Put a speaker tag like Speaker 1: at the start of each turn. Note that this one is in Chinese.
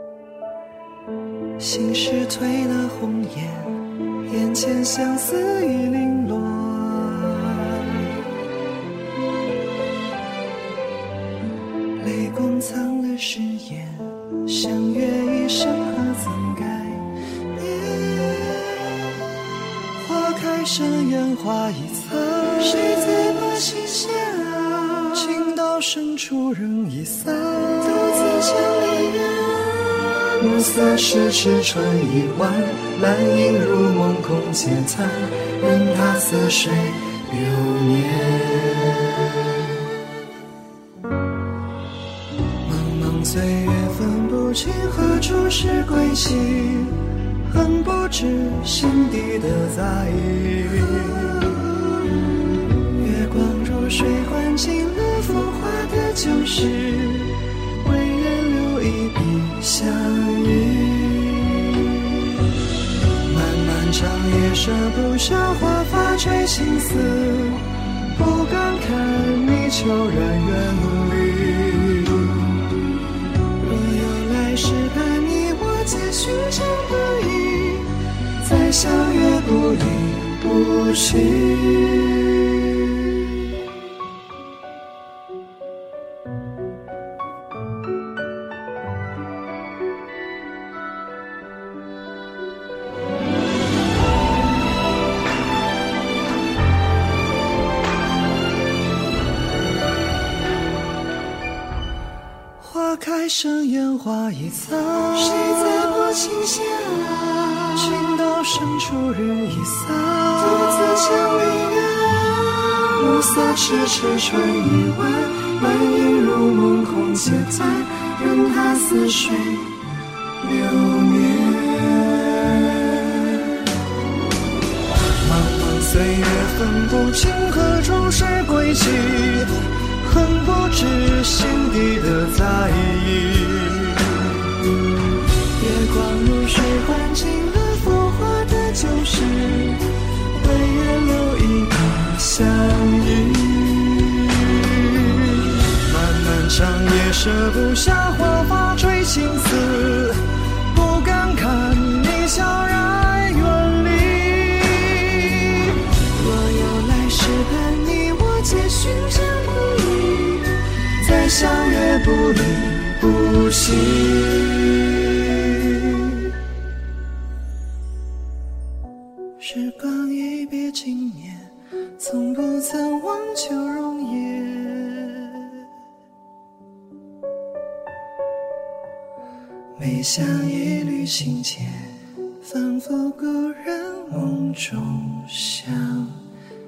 Speaker 1: 心事褪了红颜，眼前相思已零落。泪光藏了誓言，相约一生何曾改变？花开盛艳花已残，谁在把心弦啊？情到深处人已散，独自千里远。暮色迟迟穿已晚，兰影如梦空嗟叹，任它似水流年。茫茫岁月分不清何处是归期，恨不知心底的在意。月光如水灌进了浮华的旧事，为人留一笔相遇。漫漫长夜舍不下花发垂青丝，不敢看你悄然远离。若有来世伴你我皆寻常不易，再相约不离不弃。花开盛烟花易散，谁在拨琴弦啊？情到深处人已散，独自将离岸。暮色迟迟春已晚，满影如梦空嗟叹，任他似水流年。茫茫岁月分不清何种是归期，恨不知心底的在意。月光如水灌进了浮华的旧事，为人留一笔相依。漫漫长夜舍不下花发垂青丝，不敢看你悄然远离。若有来世伴你，我皆寻常不易，再相约不离不弃。时光一别经年，从不曾忘旧容颜。每想一缕情切，仿佛故人梦中相